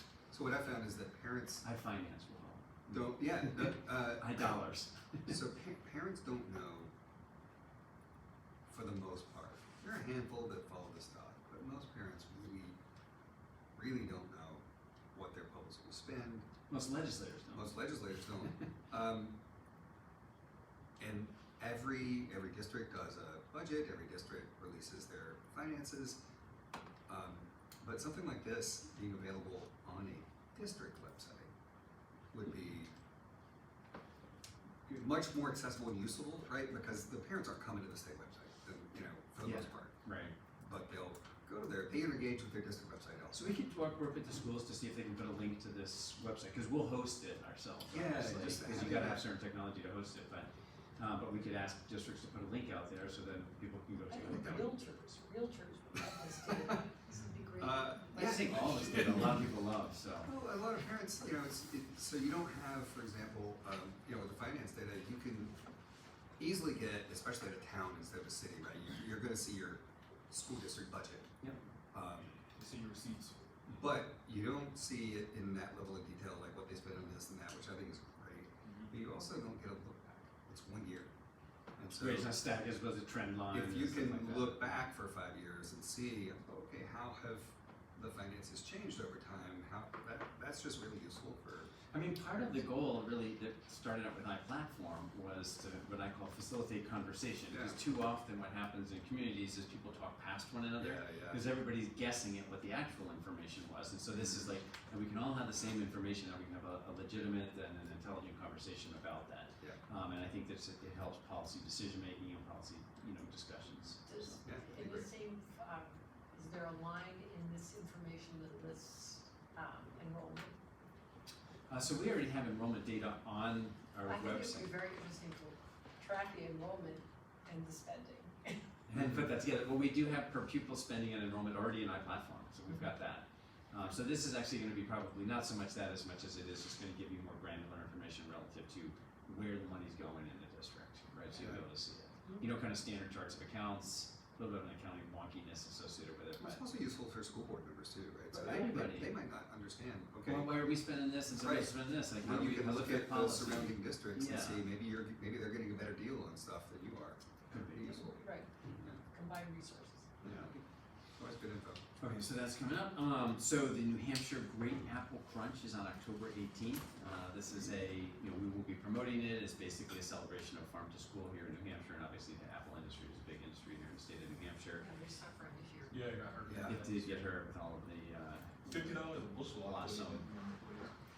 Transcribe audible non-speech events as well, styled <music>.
So what I found is that parents I finance well. don't. Yeah. No, uh, I dollars. <laughs> So pa- parents don't know, for the most part. There are a handful that follow this thought, but most parents really, really don't know what their public school spend. Most legislators don't. Most legislators don't. Um, and every every district does a budget. Every district releases their finances. Um, but something like this being available on a district website would be much more accessible and useful, right? Because the parents aren't coming to the state website, than, you know, for the most Yeah. part. <laughs> Right. But they'll go to their they engage with their district website also. So we could work, work with the schools to see if they can put a link to this website, because we'll host it ourselves, Yeah, obviously, just because you having gotta that- have certain technology to host it, but, uh, but we could ask districts to put a link out there so then people can go I to think it. realtors, realtors would love this too. This would be great. Uh, I think all of us did, a lot of people love, so. Well, a lot of parents, you know, it's, it, so you don't have, for example, um, you know, with the finance data, you can easily get, especially at a town instead of a city, right? You, you're going to see your school district budget. Yep. Um, You see your receipts. but you don't see it in that level of detail, like what they spent on this and that, which I think is great. Mm-hmm. But you also don't get a look back. It's one year. And so Wait, it's not static, it's supposed to trend line. if and you stuff can like that. look back for five years and see, okay, how have the finances changed over time? How that, that's just really useful for I mean, part of the goal really that started out with iPlatform was to what I call facilitate conversation. Because too often what happens in communities is people talk past one another. Yeah, yeah. Because everybody's guessing at what the actual information was. And so this is like, and we can all have the same information and we can have a, a legitimate and an intelligent conversation about that. Yeah. Um, and I think that's, it helps policy decision making and policy, you know, discussions. Does, Yeah, I in the agree. same, um, is there a line in this information that lists, um, enrollment? Uh, so we already have enrollment data on our I think it website. would be very interesting to track the enrollment and the spending. and then put that together. Well, we do have per pupil spending and enrollment already in iPlatform, so we've got that. Um, so this is actually going to be probably not so much that as much as it is just going to give you more granular information relative to where the money's going in the district, right? So you'll be able to see it. You know, kind of standard charts of accounts, a little bit of an accounting wonkiness associated with It's it, but also useful for school board members too, right? So But they, everybody- they, they might not understand, okay, well, why are we spending this and somebody's Right. spending this? Like, how when do you we can look at the policy? surrounding districts and Yeah. see, maybe you're, maybe they're getting a better deal on stuff than you are. Could be. Useful. Right, combined resources. Yeah. Always good info. Okay, so that's coming up. Um, so the New Hampshire Great Apple Crunch is on October 18th. Uh, this is a, you know, we will be promoting it. It's basically a celebration of farm to school here in New Hampshire, and obviously the apple industry is a big industry here in the state of New Hampshire. And they're suffering this year. Yeah, I got hurt. Yeah. It did get her with all of the. Uh, Fifty dollars a bushel. I Awesome. believe, in Norman,